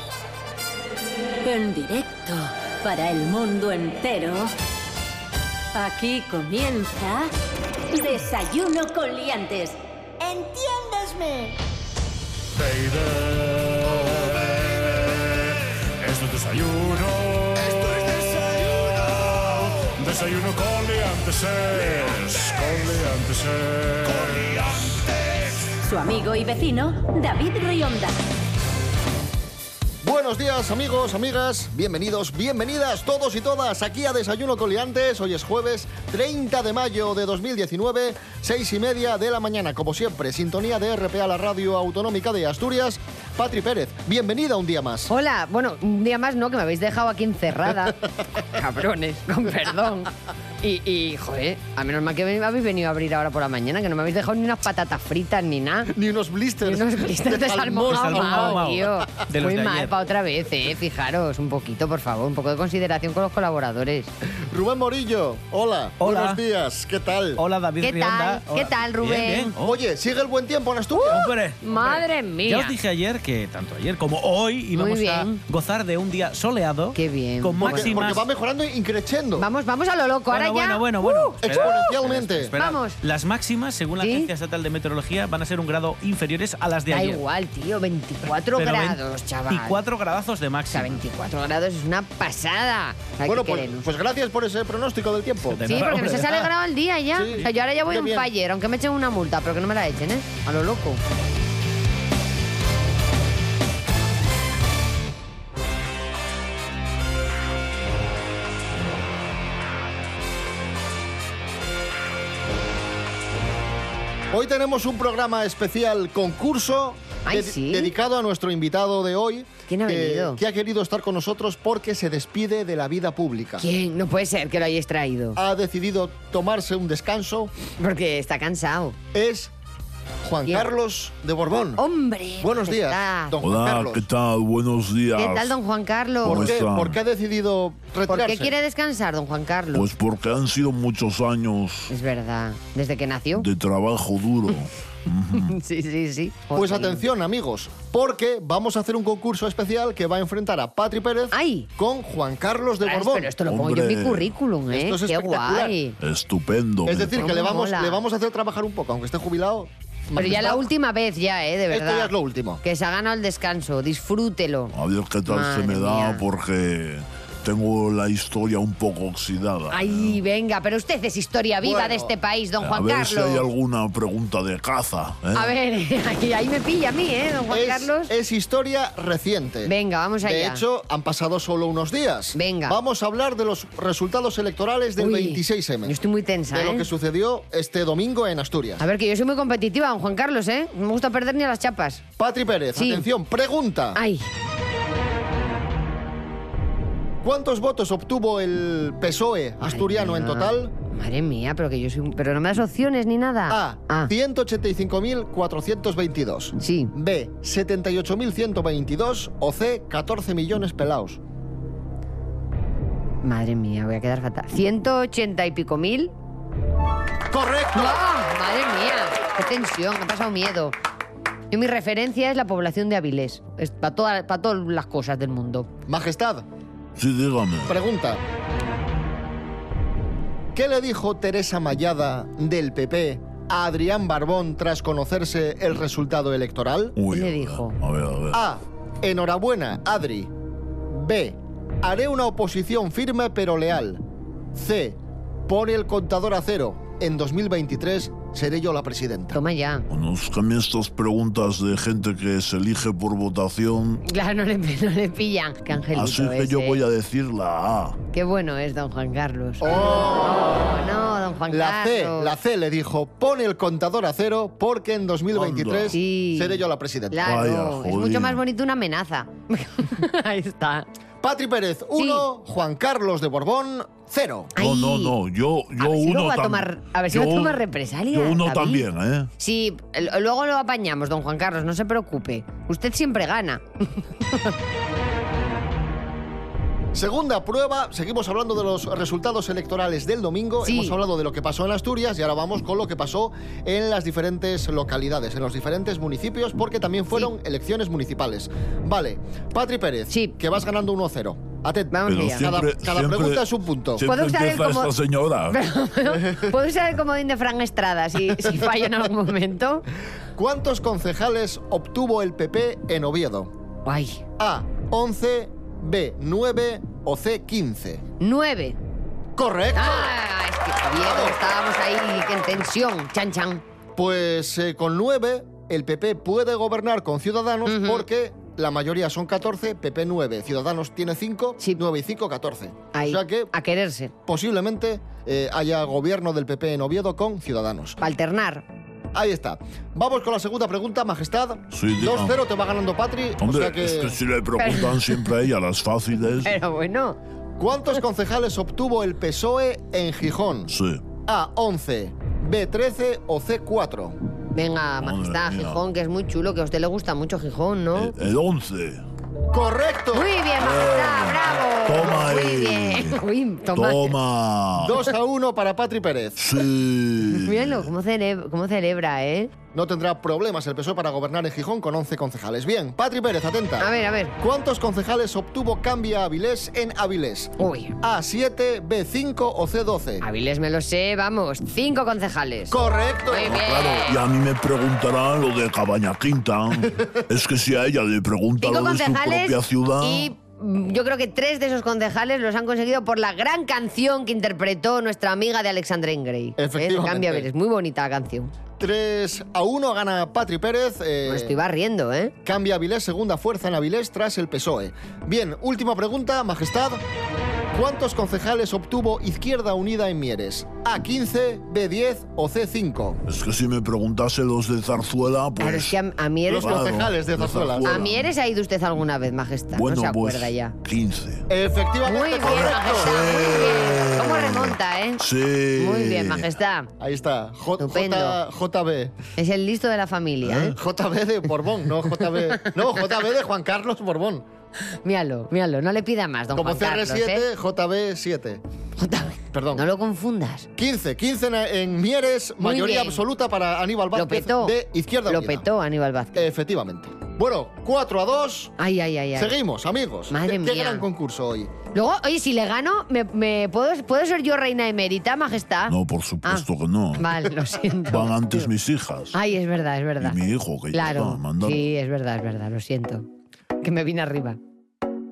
En directo para el mundo entero. Aquí comienza Desayuno con Liantes. ¡Entiéndesme! Baby, oh, baby, esto es desayuno. Esto es desayuno. Desayuno con liantes. Con liantes. Su amigo y vecino, David Rionda. Buenos días amigos, amigas, bienvenidos, bienvenidas todos y todas aquí a Desayuno Coliantes. Hoy es jueves 30 de mayo de 2019, seis y media de la mañana. Como siempre, sintonía de RPA, la radio autonómica de Asturias. Patri Pérez, bienvenida un día más. Hola, bueno, un día más no, que me habéis dejado aquí encerrada. Cabrones, con perdón. Y, y, joder, a menos mal que me habéis venido a abrir ahora por la mañana, que no me habéis dejado ni unas patatas fritas ni nada. Ni unos blisters. Unos blisters de salmón Ah, ahumado, ahumado. tío. De los Muy de mal ayer. para otra vez, eh. Fijaros, un poquito, por favor, un poco de consideración con los colaboradores. Rubén Morillo, hola. Hola. Buenos días, ¿qué tal? Hola David ¿Qué Rionda. tal? Hola. ¿Qué tal, Rubén? Bien, bien. Oh, Oye, sigue el buen tiempo en Asturias. hombre, Madre mía. Ya os dije ayer que tanto ayer como hoy íbamos Muy a bien. gozar de un día soleado. Qué bien. Con porque, máximas. porque va mejorando y creciendo. Vamos, vamos a lo loco, ahora bueno, ya. bueno, bueno, bueno. ¡Uh! Esperad, Exponencialmente. esperad. Vamos. Las máximas, según la ¿Sí? Agencia Estatal de Meteorología, van a ser un grado inferiores a las de Da ayer. igual, tío, 24 Pero grados, chaval. 24 gradazos de O sea, máxima. 24 grados es una pasada. O sea, Bueno, ¿qué pues, queremos? pues gracias por ese pronóstico del tiempo. De Sí, nada, porque hombre, nos has de nada. alegrado el día ya. Sí. O sea, yo ahora ya voy Qué un bien. faller, aunque me echen una multa, pero que no me la echen, ¿eh? A lo loco. Hoy tenemos un programa especial concurso Ay, de- ¿sí? dedicado a nuestro invitado de hoy. ¿Quién ha que- venido? Que ha querido estar con nosotros porque se despide de la vida pública. ¿Quién? No puede ser que lo hayáis traído. Ha decidido tomarse un descanso. Porque está cansado. Es Juan ¿Quién? Carlos de Borbón. ¡Hombre! Buenos días, Está. don Juan Hola, Carlos. ¿qué tal? Buenos días. ¿Qué tal, don Juan ¿Por Carlos? Pues- qué, está? por qué ha decidido retirarse? ¿Por qué quiere descansar, don Juan Carlos? Pues porque han sido muchos años es verdad. ¿Desde que nació? de trabajo duro. sí, sí, sí. Pues Joder. atención, amigos, porque vamos a hacer un concurso especial que va a enfrentar a Patri Pérez Ay. con Juan Carlos de Ostras, Borbón. Ah, Pero esto lo pongo yo en mi Hombre. currículum, ¿eh? Esto es ¡Qué espectacular. guay! Estupendo. Es me decir, que Cómo le vamos, mola. le vamos a hacer trabajar un poco, aunque esté jubilado. Pero ya la majestad. última vez ya, ¿eh? De Esto verdad. ya es lo último. Que se ha ganado el descanso. Disfrútelo. A ver qué tal se Madre me da mía. porque tengo la historia un poco oxidada. Ay, venga, pero usted es historia viva Bueno, de este país, don a Juan ver Carlos. si hay alguna pregunta de caza. ¿eh? A ver, ahí, ahí me pilla a mí, ¿eh, don Juan es, Carlos? es historia reciente. Venga, vamos De allá. hecho, han pasado solo unos días. Venga. Vamos a hablar de los resultados electorales del Uy, 26M. Yo estoy muy tensa, de lo ¿eh? que sucedió este domingo en Asturias. A ver, que yo soy muy competitiva, don Juan Carlos, ¿eh? No me gusta perder ni a las chapas. Patri Pérez, Sí. atención, pregunta. Ay, ¿Cuántos votos obtuvo el PSOE E asturiano en mía. total? madre mía, pero que yo soy... un- Pero no me das opciones ni nada. Ah, A. 185.422. Sí. B. 78.122. O C. 14 millones pelaos. Madre mía, voy a quedar fatal. 180 y pico mil. ¡Correcto! ¡Ah! Madre mía, qué tensión, me ha pasado miedo. Yo mi referencia es la población de Avilés. Es para todas, para todas las cosas del mundo. Majestad, Sí, dígame. pregunta. ¿Qué le dijo Teresa Mayada del PP a Adrián Barbón tras conocerse el resultado electoral? Uy, ¿Qué le a ver, dijo? A ver, a ver. A. Enhorabuena, Adri. B. Haré una oposición firme pero leal. C. Pone el contador a cero. En 2023 seré yo la presidenta. Toma ya. Bueno, es que a mí estas preguntas de gente que se elige por votación, Claro, no le, no le pillan. Qué angelito así que yo es, ¿eh? voy a decir la A. Qué bueno es don Juan Carlos. Oh, Oh, no, don Juan la C, Carlos. la C le dijo, pone el contador a cero porque en 2023 Anda. Sí. seré yo la presidenta. Vaya, Claro, es jodín. mucho más bonito una amenaza. Ahí está. Patri Pérez 1, Juan Carlos de Borbón 0. No, Ay. no, no, yo, a yo ver si uno luego va a tam- tomar, a ver si yo- va a tomar represalias. Yo uno David. también, ¿eh? Sí, l- luego lo apañamos, don Juan Carlos, no se preocupe. Usted siempre gana. Segunda prueba, seguimos hablando de los resultados electorales del domingo, Sí. hemos hablado de lo que pasó en Asturias y ahora vamos con lo que pasó en las diferentes localidades, en los diferentes municipios, porque también fueron elecciones municipales. Vale, Patri Pérez, Sí. que vas ganando 1-0. Atento. Vamos Pero allá. siempre, cada siempre- pregunta es un punto. siempre ¿Puedo usar el empieza como- esta señora. ¿Puedo usar el comodín de Fran Estrada si, si fallo en algún momento? ¿Cuántos concejales obtuvo el PP en Oviedo? Ay, A, 11, B, 9 o C, 15. nueve. Correcto. Ah, es que Oviedo, estábamos ahí en tensión. Chan, chan. Pues eh, con 9 el PP puede gobernar con Ciudadanos porque la mayoría son 14, PP 9, Ciudadanos tiene 5, Sí. 9 y 5, 14. Ahí, O sea que a quererse, posiblemente eh, haya gobierno del PP en Oviedo con Ciudadanos. para alternar. Ahí está. Vamos con la segunda pregunta, Majestad. Sí, diga. 2-0 te va ganando Patri. Hombre, o sea que... es que si le preguntan siempre a ella las fáciles. Pero bueno, ¿Cuántos concejales obtuvo el PSOE E en Gijón? Sí. A, 11, B, 13 o C, 4. venga, Madre majestad, mía. Eh, Gijón, que es muy chulo, que a usted le gusta mucho Gijón, ¿no? El, el 11. Correcto. Muy bien, majestad, bravo. Toma Muy ahí. bien. Uy, toma. Toma. 2 a 1 para Patri Pérez. Sí. Míralo, cómo, cele- cómo celebra, ¿eh? No tendrá problemas el PSOE E para gobernar en Gijón con 11 concejales. Bien, Patri Pérez, atenta. A ver, a ver. ¿Cuántos concejales obtuvo Cambia Avilés en Avilés? Uy, A7, B5 o C12. Avilés me lo sé, vamos. Cinco concejales. Correcto. Muy bien. Claro, y a mí me preguntarán lo de Cabaña Quinta. es que si a ella le preguntan Cinco lo de su propia concejales ciudad. y mm, yo creo que tres de esos concejales los han conseguido por la gran canción que interpretó nuestra amiga de Alexandra Ingray. Efectivamente. Cambia Avilés, muy bonita la canción. 3 a 1 gana Patri Pérez. eh, Me estoy barriendo, ¿eh? Cambia Avilés, segunda fuerza en Avilés tras el PSOE. E. Bien, última pregunta, Majestad. ¿Cuántos concejales obtuvo Izquierda Unida en Mieres? ¿A15, B10 o C5? Es que si me preguntase los de Zarzuela, pues. Claro, es que a, a mí eres... Los concejales de Zarzuela. A mí eres ha ido usted alguna vez, majestad. Bueno, no se pues, acuerda ya. 15. Efectivamente, Muy bien, correcto. majestad, muy bien. ¿Cómo remonta, eh? Sí. Muy bien, majestad. Ahí está, J- Estupendo. J- JB. Es el listo de la familia, ¿eh? JB de Borbón, no JB. No, JB de Juan Carlos Borbón. Míralo, míralo. No le pida más, don Ah. Como Juan Carlos, CR7, JB7. ¿eh? Perdón. No lo confundas. 15, 15 en, en Mieres, Muy mayoría bien. absoluta para Aníbal Lo Vázquez petó. de Izquierda Lo Unida. petó Aníbal Vázquez. Efectivamente. Bueno, 4 a 2. Ay, ay, ay, ay. Seguimos, amigos. Madre qué, qué mía. gran concurso hoy. Luego, oye, si le gano, ¿me, me puedo, ¿puedo ser yo reina emérita, majestad? No, por supuesto que no. Ah. Vale, lo siento. Van antes mis hijas. Ay, es verdad, es verdad. Y mi hijo, que ya Claro. está, mandado. Sí, es verdad, es verdad, lo siento. Que me vine arriba.